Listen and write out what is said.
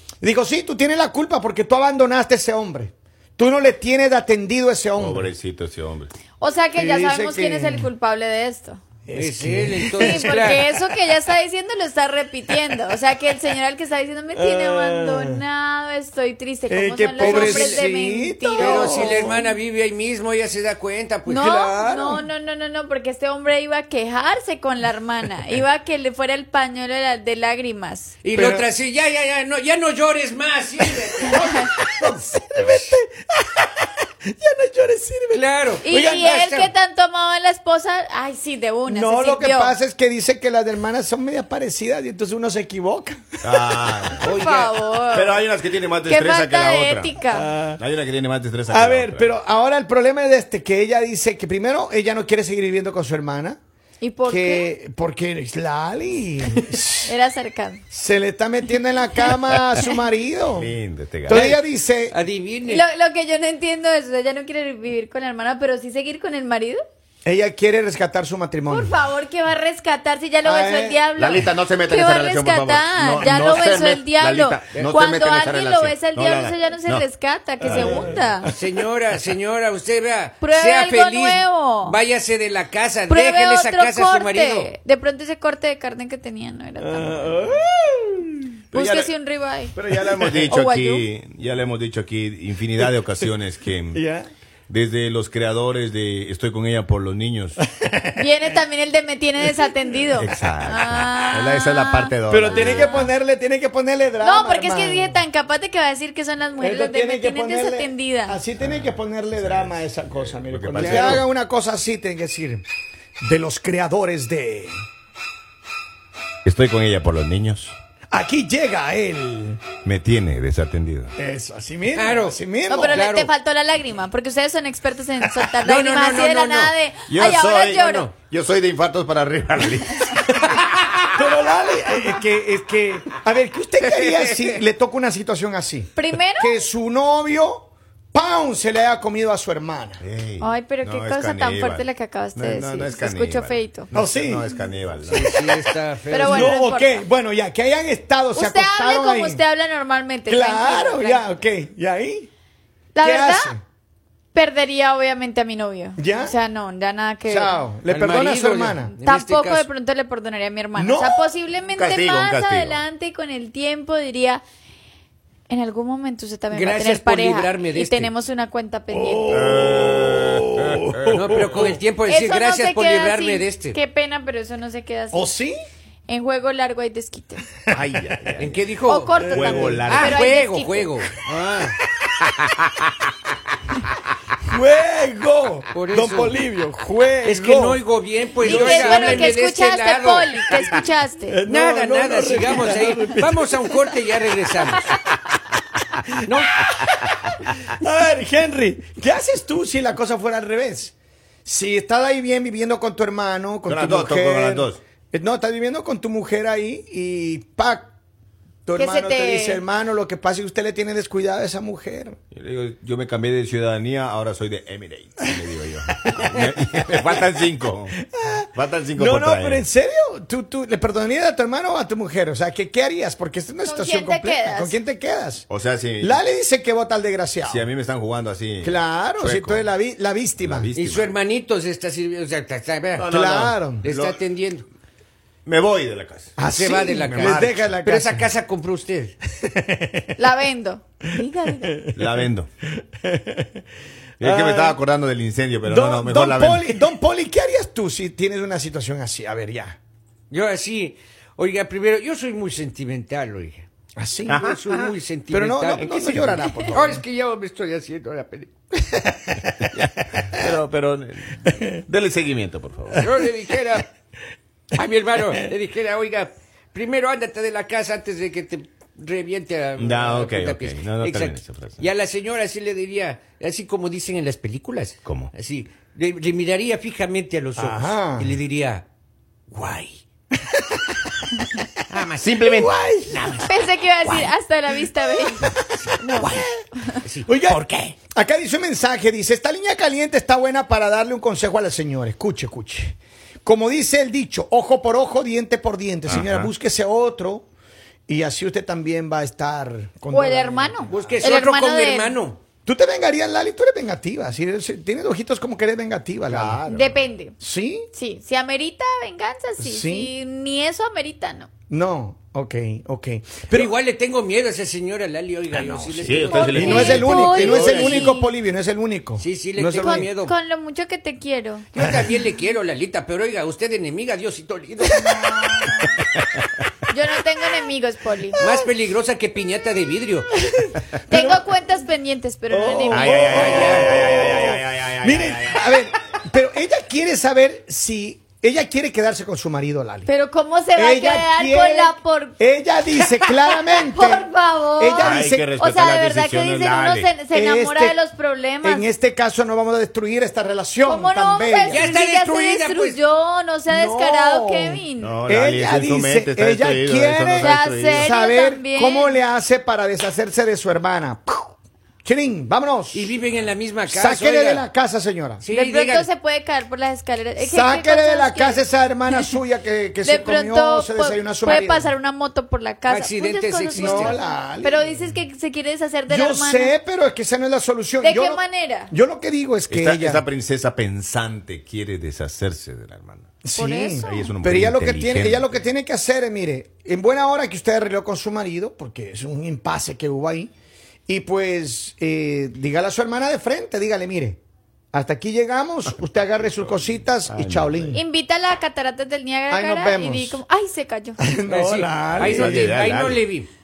Dijo, sí, tú tienes la culpa porque tú abandonaste a ese hombre. Tú no le tienes atendido a ese hombre. Pobrecito ese hombre. O sea que Y ya dice sabemos quién que- es el culpable de esto. es él, Sí, entonces. porque claro. eso que ella está diciendo lo está repitiendo. O sea que el señor al que está diciendo me tiene abandonado, estoy triste. ¿Cómo Eh, qué son los hombres de pobrecito. mentirosos? Pero si la hermana vive ahí mismo, ella se da cuenta, pues no, claro. no, no, no, no, no, porque este hombre iba a quejarse con la hermana, iba a que le fuera el pañuelo de, la- de lágrimas. Y la otra sí, ya, ya, ya, no, ya no llores más. sí, Ya no llores, sirve. claro. Y, Oigan, y no, él este- que tanto amaba a la esposa, ay sí, de una. No, se lo que sirvió. pasa es que dice que las hermanas son media parecidas y entonces uno se equivoca. Ah, Por oye. favor. Pero hay unas que tienen más Qué destreza que falta la de otra. Ah, ética. Hay una que tiene más destreza que Ah. A la ver, otra. pero ahora el problema es este, que ella dice que primero ella no quiere seguir viviendo con su hermana. ¿Y por que, Porque es Lali Era cercano. se le está metiendo en la cama a su marido. Lindo este gato. Entonces ella dice, Adivine. Lo, lo que yo no entiendo es, ella no quiere vivir con la hermana, pero sí seguir con el marido. ella quiere rescatar su matrimonio. Por favor, que va a rescatar si ya Mm. lo Ah, besó eh. el diablo. Lalita, no se meta en ¿Qué esa va a relación, por favor. rescatar? No, ya no lo se besó met- el diablo. Lalita, no se Cuando meta en esa alguien lo relación. besa el No, diablo, Lala, eso ya no se no. rescata, que se hunda. Señora, señora, usted vea, Pruebe sea algo feliz, nuevo. váyase de la casa, Pruebe déjele esa otro casa a su marido. corte. De pronto ese corte de carne que tenía no era tan Ah. bueno. Pero ya Búsquese le- un ribeye. Pero ya lo hemos dicho Oh, O guayú. aquí, ya lo hemos dicho aquí infinidad de ocasiones que Ya. desde los creadores de Estoy con ella por los niños. Viene también el de me tiene desatendido. Exacto. Ah. Esa- Esa es la parte dos. Pero tiene que ponerle, tiene que ponerle drama. No, porque es que hermano. dije tan capaz de que va a decir que son las mujeres Eso las de me tienen ponerle- desatendida. Así tiene que ponerle drama a esa cosa, mire. Lo que Cuando pasa usted es que- haga una cosa así, tiene que decir. De los creadores de. Estoy con ella por los niños. Aquí llega él. Me tiene desatendido. Eso, así mismo. Claro. Así mismo. No, pero claro. le te faltó la lágrima, porque ustedes son expertos en soltar No, no, lágrimas no, así no, de la no, nada no. de, Yo ay, ahora soy, lloro. no, no, yo soy de infartos para arriba. Lali. Pero dale. eh, Es que, es que. A ver, ¿qué usted quería si le toca una situación así? Primero, Que su novio, ¡pam! se le haya comido a su hermana. Ey, Ay, pero qué es cosa tan caníbal. fuerte la que acabaste de decir. Se escuchó caníbal. feito. No, Oh, sí. no es caníbal. no. Sí, está feo. Pero bueno, No, no ok. importa. Bueno, ya, que hayan estado, se usted habla acostaron como ahí. usted habla normalmente. Claro, tranquilo, ya, tranquilo. ok. ¿Y ahí? La ¿Qué verdad, hace? perdería obviamente a mi novio. ¿Ya? O sea, no, ya nada que ver. Chao. Le Al perdona a su marido, hermana. ya. En Tampoco este caso. de pronto le perdonaría a mi hermana. ¡No! O sea, posiblemente Un castigo, un más castigo. adelante y con el tiempo diría, en algún momento usted también va a Gracias tener por pareja librarme de y este. tenemos una cuenta pendiente. No, pero con el tiempo decir Eso no pues gracias se por queda librarme así. de este. Qué pena, pero eso no se queda así. ¿O sí? En juego largo hay desquite. Ay, ay, ay. ¿En qué dijo? O corto Juego también. largo. Ah, pero hay juego, desquite. juego. Ah, ¡Juego! Por Don eso. Polivio, juego. es que no oigo bien, pues Y yo que, bueno, háblenme ¿qué de este escuchaste, lado. Poli? ¿Qué No, escuchaste? Nada, no, nada, no sigamos repita, ahí. no repita. Vamos a un corte y ya regresamos. No, A ver, Henry, ¿qué haces tú si la cosa fuera al revés? Si estás ahí bien viviendo con tu hermano, Con con, tu las dos, mujer. con las dos. Eh, No, estás viviendo con tu mujer ahí y pac, tu Que se hermano te... te- dice, hermano, lo que pasa es que usted le tiene descuidado a esa mujer. Yo, le digo, yo me cambié de ciudadanía, ahora soy de Emirates, le digo yo. me, me faltan cinco. Faltan cinco No, por no, traer. pero en serio, ¿Tú, tú le perdonarías a tu hermano o a tu mujer? O sea, ¿qué, qué harías? Porque esta es una ¿Con situación quién te completa. quedas? ¿Con quién te quedas? O sea, si, Lale dice que vota al desgraciado. si a mí me están jugando así. Claro, si chueco. tú eres la, vi- la víctima. La víctima. y su hermanito se está sirviendo. o sea, está- está- No, no, no. Claro. Le está Lo- atendiendo. Me voy de la casa. Ah, se sí, va de la me casa. Les deja la Pero casa. esa casa compró usted. La vendo. Diga, diga. La vendo. Y es que me estaba acordando del incendio, pero Don, no, no, mejor Don la vendo. Poli, Don Poli, ¿qué harías tú si tienes una situación así? A ver, ya. Yo así, oiga, primero, yo soy muy sentimental, oiga. Así. Yo soy muy Pero sentimental. no, no, ¿En no, qué no se- llorará, por Ahora favor. es que ya me estoy haciendo la película. Pero, pero, eh, dele seguimiento, por favor. Yo le dijera a mi hermano, le dijera, oiga, primero ándate de la casa antes de que te reviente a No, a la ok, puta ok. pizca. No, no Exacto. termine esa frase. Y a la señora sí le diría, así como dicen en las películas. ¿Cómo? Así, le, le miraría fijamente a los ojos Ajá. y le diría, guay. Nada más. Simplemente. Pensé que iba a decir hasta la vista, ve. Así. Oiga, ¿Por qué? Acá dice un mensaje, dice, esta línea caliente está buena para darle un consejo a la señora. Escuche, escuche. Como dice el dicho, ojo por ojo, diente por diente. Señora, Ajá. búsquese otro y así usted también va a estar con O el dolor. hermano. Busques El otro hermano con mi de él. hermano. Tú te vengarías, Lali, tú eres vengativa. Si eres- si tienes ojitos como que eres vengativa, Lali. Depende. ¿Sí? Sí, si amerita venganza, sí. Sí. Si ni eso amerita, no. No, ok, ok. Pero igual le tengo miedo a esa señora Lali, oiga, yo sí, le Ah, sí, tengo usted sí le- Y no es el único, y no es el Poli. único, Polivio, no es el único. Sí, sí, le No es el tengo Con, único. miedo. con lo mucho que te quiero. Yo también le quiero, Lalita, pero oiga, usted enemiga, Diosito lindo. Yo no tengo enemigos, Poli. Más peligrosa que piñata de vidrio. Tengo cuentas pendientes, pero no enemigos. Ay, ay, ay, ay, ay, ay, ay, ay, ay, ay, ay, ay, Miren, ay, a ver, pero ella quiere saber si ella quiere quedarse con su marido, Lali. Pero ¿cómo se va a quedar con la por... Ella dice claramente. Por favor. Ella Ay, dice. qué re- O sea, de las verdad que decisiones, dicen uno dale. se, se enamora este- de los problemas. En este caso no vamos a destruir esta relación ¿Cómo no tan vamos bella. a Ya destruir? está Ya, se destruida, pues. destruyó, no se ha No. descarado, Kevin. No, Lali, Ella eso es su dice, mente, está ella destruido, quiere eso no está Ya destruido. sé. saber también. cómo le hace para deshacerse de su hermana. Chirín, vámonos. Y viven en la misma casa. Sáquele oiga. de la casa, señora. Sí, de pronto digan, se puede caer por las escaleras. Es que- Eh, ¿qué Sáquele de la cosas que- casa esa hermana suya que, que De se comió, pronto se pu- desayunó a su puede marido. pasar una moto por la casa. Accidentes Muchas cosas existen. pasan. No, Lali. Pero dices que se quiere deshacer de la Yo hermana. sé, pero es que esa no es la solución. ¿De Yo qué lo- manera? Yo lo que digo es que Esta, ella... esta princesa pensante quiere deshacerse de la hermana. Por eso. Ahí es una mujer Pero ella lo que tiene, inteligente. ella lo que tiene que hacer es, mire, en buena hora que usted arregló con su marido, porque es un impasse que hubo ahí, y pues eh, dígale a su hermana de frente, dígale, mire, hasta aquí llegamos, usted agarre sus cositas y chaolín. Invítala a Cataratas del Niágara Ay, nos cara, y vemos. di como, ay, se cayó. No, así, Lali. ahí no, Dale, le, dale, ahí no dale. le vi.